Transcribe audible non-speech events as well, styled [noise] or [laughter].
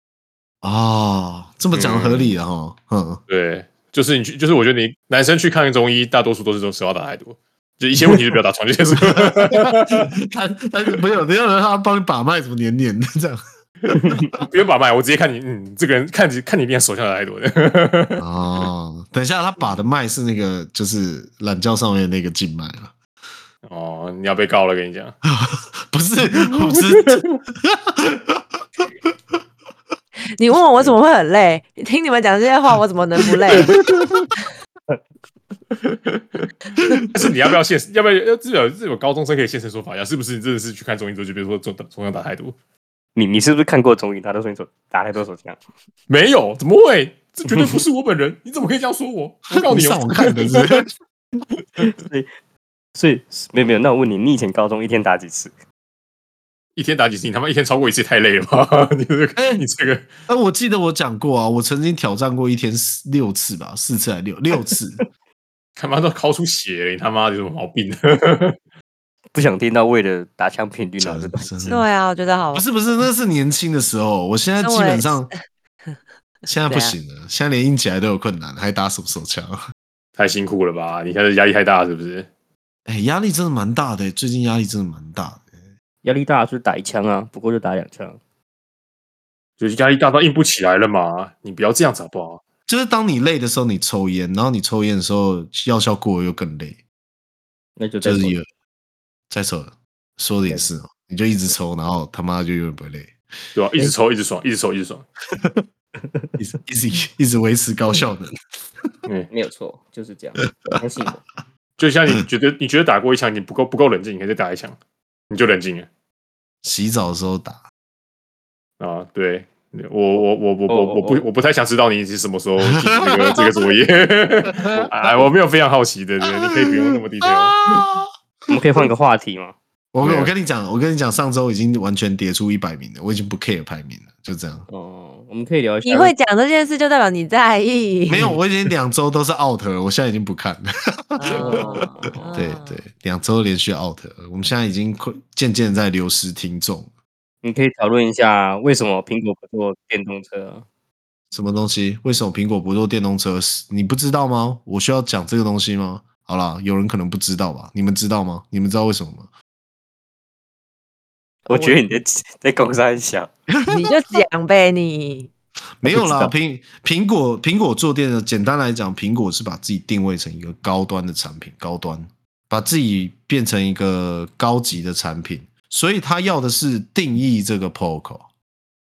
哦，这么讲合理啊，哈，嗯，对，就是你去，就是我觉得你男生去看中医，大多数都是这种手枪打太多，就一些问题就不要打床就结束。他他没有没有人他帮你把脉，怎么黏黏的这样？不用把脉，我直接看你，嗯，这个人看你看你练手枪打太多的。哦，等一下，他把的脉是那个就是懒觉上面的那个静脉啊。 [laughs] 哦，你要被告了，跟你讲。 [laughs] 不 [laughs] 是，我不是， [laughs] 你问我我怎么会很累？ [laughs] 听你们讲这些话，我怎么能不累？但是你要不要现身？要不要要至少至少高中生可以现身说法呀？是不是你真的是去看中医之后，就比如说中中央打太多？你你是不是看过综艺？他都说你手打太多手枪，没有，怎么会？这绝对不是我本人，你怎么可以这样说我？我告你你上哦，网看的是不是所以没有没有。那我问你，你以前高中一天打几次？一天打几次？你他妈一天超过一次也太累了吧？ [laughs] 你这个，你这个，哎、我记得我讲过啊，我曾经挑战过一天四六次吧，四次还六六次，他妈都烤出血了，你他妈有什么毛病？ [laughs] 不想听到为了打枪频率脑子断。真的对啊，我觉得好不。是不是，那是年轻的时候，我现在基本上现在不行了，现在连硬起来都有困难，还打什么手枪？太辛苦了吧？你现在压力太大是不是？哎、压力真的蛮大的、欸最近压力真的蛮大 [laughs] 的、欸压力大就是打一枪啊，不过就打两枪。就是压力大到硬不起来了嘛？你不要这样子好不好？就是当你累的时候，你抽烟，然后你抽烟的时候药效过了又更累，那就再就是说有再抽了，说的也是哦，你就一直抽，然后他妈就永远不会累。对吧、一直抽，一直爽，一直抽，一直爽。一直一直一直维持高效能。嗯，没有错，就是这样。 [laughs] 相信我，就像你觉得你觉得打过一枪你不够不够冷静，你可以再打一枪，你就冷静了。洗澡的时候打，啊，对我我我我哦我我哦哦不我不太想知道你是什么 [laughs] 时候提这个这个作业，哎，我没有非常好奇的，对你可以不用那么低 [laughs] 调。我们可以换个话题吗？我对我跟你讲，我跟你讲，上周已经完全跌出一百名了，我已经不 care 排名了，就这样。哦，我们可以聊一下。你会讲这件事，就代表你在意。没有，我已经两周都是 out 了，我现在已经不看了。哦对对，，两周连续 out 了，我们现在已经快渐渐在流失听众。你可以讨论一下为什么苹果不做电动车？啊什么东西？为什么苹果不做电动车？是你不知道吗？我需要讲这个东西吗？好啦，有人可能不知道吧？你们知道吗？你们知道为什么吗？我觉得你在在公山想， [laughs] 你就讲呗，你没有啦，我不苹苹果苹果做电的，简单来讲，苹果是把自己定位成一个高端的产品，高端把自己变成一个高级的产品，所以它要的是定义这个 POCO。